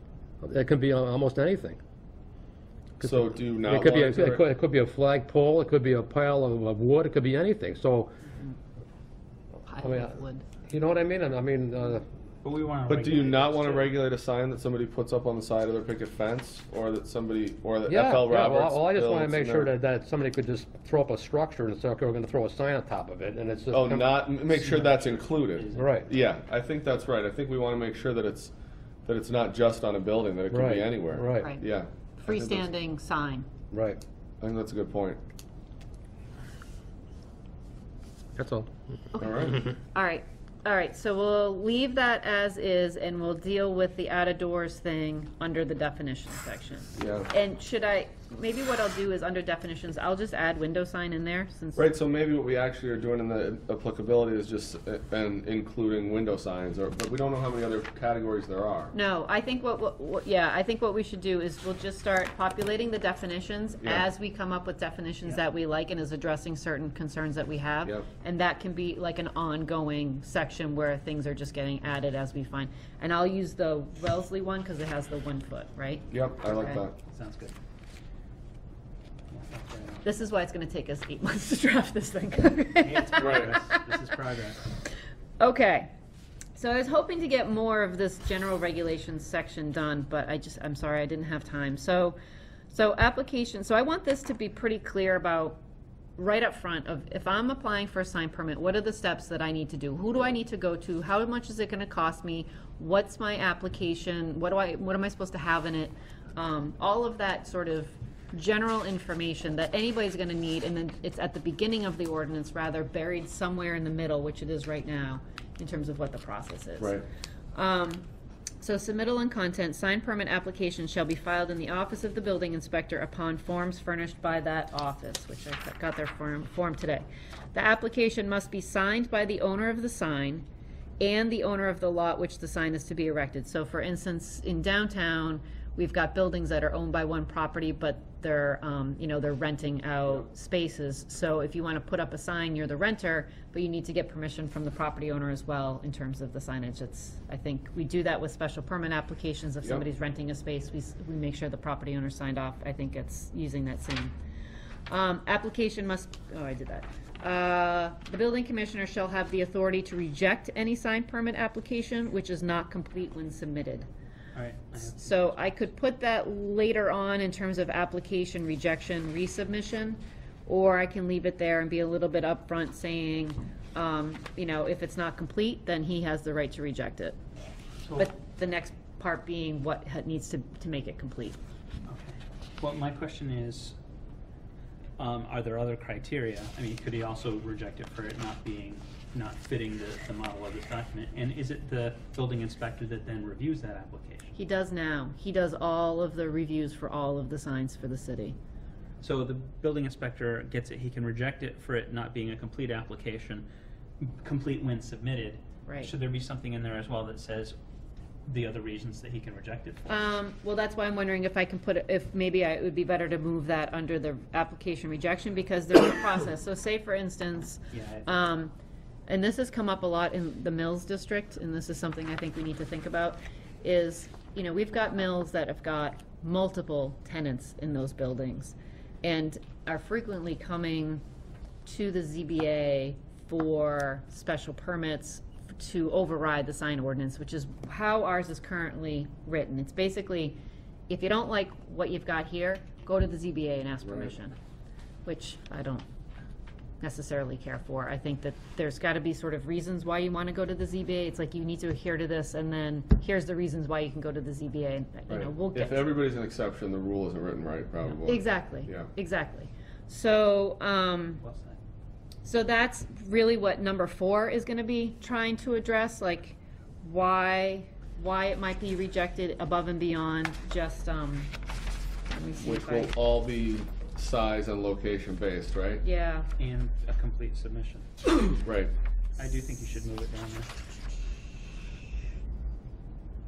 it can be al- almost anything. So do you It not could be, a- want to it could, it could be a flagpole, it could be a pile of, of wood, it could be anything, so, Pile mean, of wood. you know what I mean? And I mean, uh, But we want to. But do you not want to regulate a sign that somebody puts up on the side of their picket fence, or that somebody, or that yeah, yeah, FL Roberts? well, well, I just wanna builds make and sure everything? that, that somebody could just throw up a structure and say, okay, we're gonna throw a sign on top of it, and it's just. Oh, come- not, m- make sure that's included. Right. Yeah, I think that's right. I think we want to make sure that it's, that it's not just on a building, that it could Right, be anywhere. Right, Right. Yeah. I think that's- Freestanding sign. right, I think that's a good point. that's all. All right. All right, all right, so we'll leave that as is and we'll deal with the out of doors thing under the definition section. Yeah. And should I, maybe what I'll do is under definitions, I'll just add window sign in there since. Right, so maybe what we actually are doing in the applicability is just, uh, and including window signs, or, but we don't know how many other categories there are. No, I think what- what, what, yeah, I think what we should do is we'll just start populating the definitions Yeah. as we come up with definitions that we like and is addressing certain concerns that we have. Yep. And that can be like an ongoing section where things are just getting added as we find. And I'll use the Wellesley one because it has the one foot, right? Yep, I like Okay. that. Sounds good. Yeah, that's right on. This is why it's gonna take us eight months to draft this thing. Hey, it's progress. This is progress. Okay, so I was hoping to get more of this general regulations section done, but I just, I'm sorry, I didn't have time. So, so application, so I want this to be pretty clear about, right up front of, if I'm applying for a sign permit, what are the steps that I need to do? Who do I need to go to? How much is it gonna cost me? What's my application? What do I, what am I supposed to have in it? Um, all of that sort of general information that anybody's gonna need, and then it's at the beginning of the ordinance, rather buried somewhere in the middle, which it is right now, in terms of what the process is. Right. Um, so submittal and content, sign permit application shall be filed in the office of the building inspector upon forms furnished by that office, which I got their form, form today. The application must be signed by the owner of the sign and the owner of the lot which the sign is to be erected. So for instance, in downtown, we've got buildings that are owned by one property, but they're, um, you know, they're renting out spaces. So if you want to put up a sign, you're the renter, but you need to get permission from the property owner as well in terms of the signage. It's, I think, we do that with special permit applications. If Yep. somebody's renting a space, we, s- we make sure the property owner signed off. I think it's using that same. Um, application must, oh, I did that. Uh, the building commissioner shall have the authority to reject any sign permit application which is not complete when submitted. All right, I have So I could put that later on in terms of application, rejection, resubmission, or I can leave it there and be a little bit upfront saying, um, you know, if it's not complete, then he has the right to reject it. So- But the next part being what ha- needs to, to make it complete. Okay. Well, my question is, um, are there other criteria? I mean, could he also reject it for it not being, not fitting the, the model of this document? And is it the building inspector that then reviews that application? He does now. He does all of the reviews for all of the signs for the city. So the building inspector gets it, he can reject it for it not being a complete application, complete when submitted. Right. Should there be something in there as well that says the other reasons that he can reject it for? Um, well, that's why I'm wondering if I can put, it- if maybe I, it would be better to move that under the application rejection, because there's a process. So say, for instance, Yeah, I- um, and this has come up a lot in the Mills district, and this is something I think we need to think about, is, you know, we've got mills that have got multiple tenants in those buildings and are frequently coming to the ZBA for special permits to override the sign ordinance, which is how ours is currently written. It's basically, if you don't like what you've got here, go to the ZBA and ask Right. permission, which I don't necessarily care for. I think that there's got to be sort of reasons why you want to go to the ZBA. It's like you need to adhere to this, and then here's the reasons why you can go to the ZBA, and, you know, Right. we'll get. If everybody's an exception, the rule isn't written right, probably. Exactly, Yeah. exactly. So, um, What's that? so that's really what number four is gonna be trying to address, like why, why it might be rejected above and beyond just, um, let me see Which if will I, all be size and location based, right? yeah. And a complete submission. Right. I do think you should move it down there.